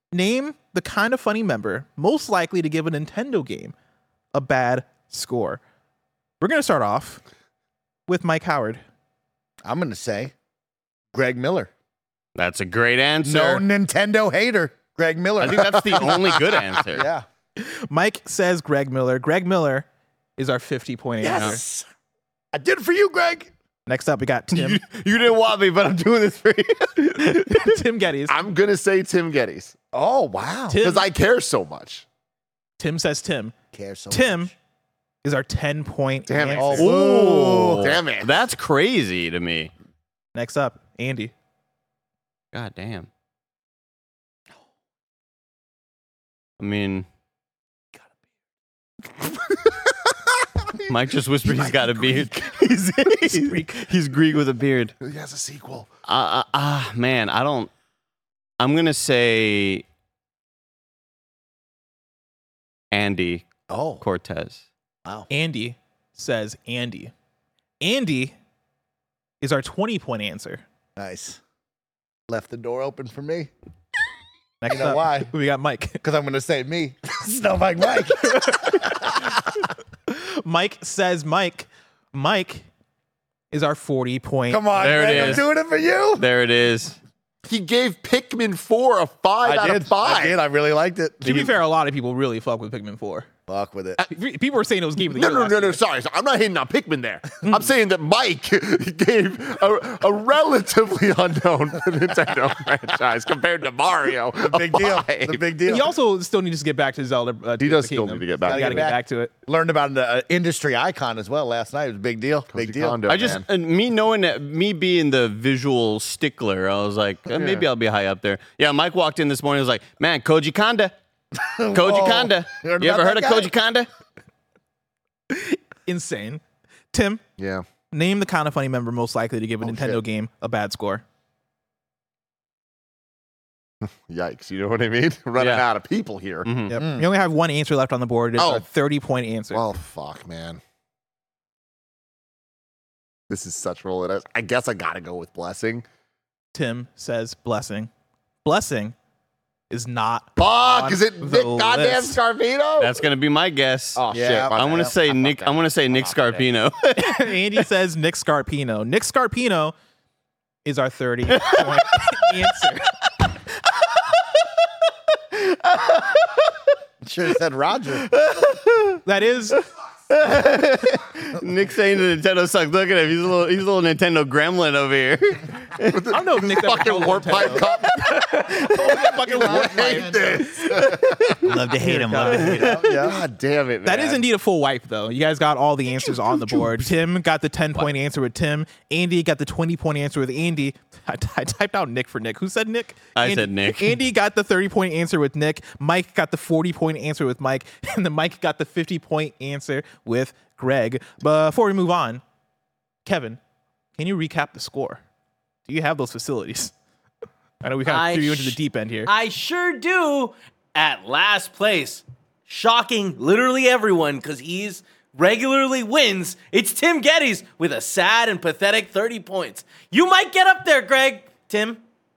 Name the kind of funny member most likely to give a Nintendo game a bad score. We're going to start off with Mike Howard. I'm gonna say Greg Miller. That's a great answer. No Nintendo hater. Greg I Miller. think that's the only good answer. yeah. Mike says Greg Miller. Greg Miller is our 50 point answer. I did it for you, Greg. Next up, we got Tim. You didn't want me, but I'm doing this for you. Tim Geddes. I'm gonna say Tim Geddes Oh wow. Tim, because I care so much. Tim says Tim. Care so Tim much. is our 10 point Damn it. Oh, answer. Ooh, Oh, damn it. That's crazy to me. Next up, Andy. God damn. I mean, Mike just whispered he's got a beard. he's, he's Greek. with a beard. He has a sequel. Ah, uh, uh, man, I don't. I'm gonna say Andy Oh Cortez. wow. Andy says Andy. Andy is our 20 point answer. Nice. Left the door open for me. Next You know up, why? we got Mike. Because I'm gonna say me. Snowbike Mike. Mike says Mike. Mike is our 40 point. Come on, There it Greg. I'm is. doing it for you. There it is. He gave Pikmin 4 a 5 out of 5. I did. I really liked it. To be fair, a lot of people really fuck with Pikmin 4. Fuck with it. Pe- People were saying it was game of the No, year. no, last no, no. year. Sorry, sorry. I'm not hating on Pikmin there. I'm saying that Mike gave a, a relatively unknown Nintendo franchise compared to Mario. a Big deal. five. The big deal. He also still needs to get back to Zelda. Uh, He does still Kingdom. need to get back. Gotta Gotta get get back. back. to it. Learned about an uh, industry icon as well last night. It was a big deal. big deal. Kondo, I just man. and me knowing that me being the visual stickler, I was like, eh, maybe I'll be high up there. Yeah, Mike walked in this morning. was like, man, Koji Konda, Koji Whoa. Konda. You You, heard ever about heard of that Koji Konda? Insane. Tim, Yeah. name the kind of funny member most likely to give a Nintendo Oh, shit. game a bad score. Yikes. You know what I mean? Running Yeah. out of people here. Yep. You only have one answer left on the board. It's Mm. Oh. our 30 point answer. Well, fuck, man. This is such roll. it- I guess I gotta go with blessing. Tim says blessing. Blessing is not Fuck! On Is it the Nick goddamn list. Scarvino? That's gonna be my guess. oh shit. Yeah, my I'm gonna bad. say I Nick. fucked I'm that. gonna say Nick fucked that. Scarpino. Andy says Nick Scarpino. Nick Scarpino is our 30 point answer. Should have said Roger. That is Nick saying the Nintendo sucks. Look at him. He's a little. He's a little Nintendo gremlin over here. I don't know if Nick Fucking warp pipe cup. fucking warp Hate this. Love to hate him. Love to hate him. God damn it, man. That is indeed a full wipe though. You guys got all the answers on the board. Tim got the 10 point answer with Tim. Andy got the 20 point answer with Andy. I, I typed out Nick for Nick. Who said Nick? I Andy- said Nick. Andy got the 30 point answer with Nick. Mike got the 40 point answer with Mike. And then Mike got the 50 point answer with Greg. Before we move on, Kevin, can you recap the score? Do you have those facilities? I know we kind of I threw you into the sh- deep end here. I sure do. At last place, shocking literally everyone because he's regularly wins. It's Tim Geddes with a sad and pathetic 30 points. You might get up there, Greg. Tim.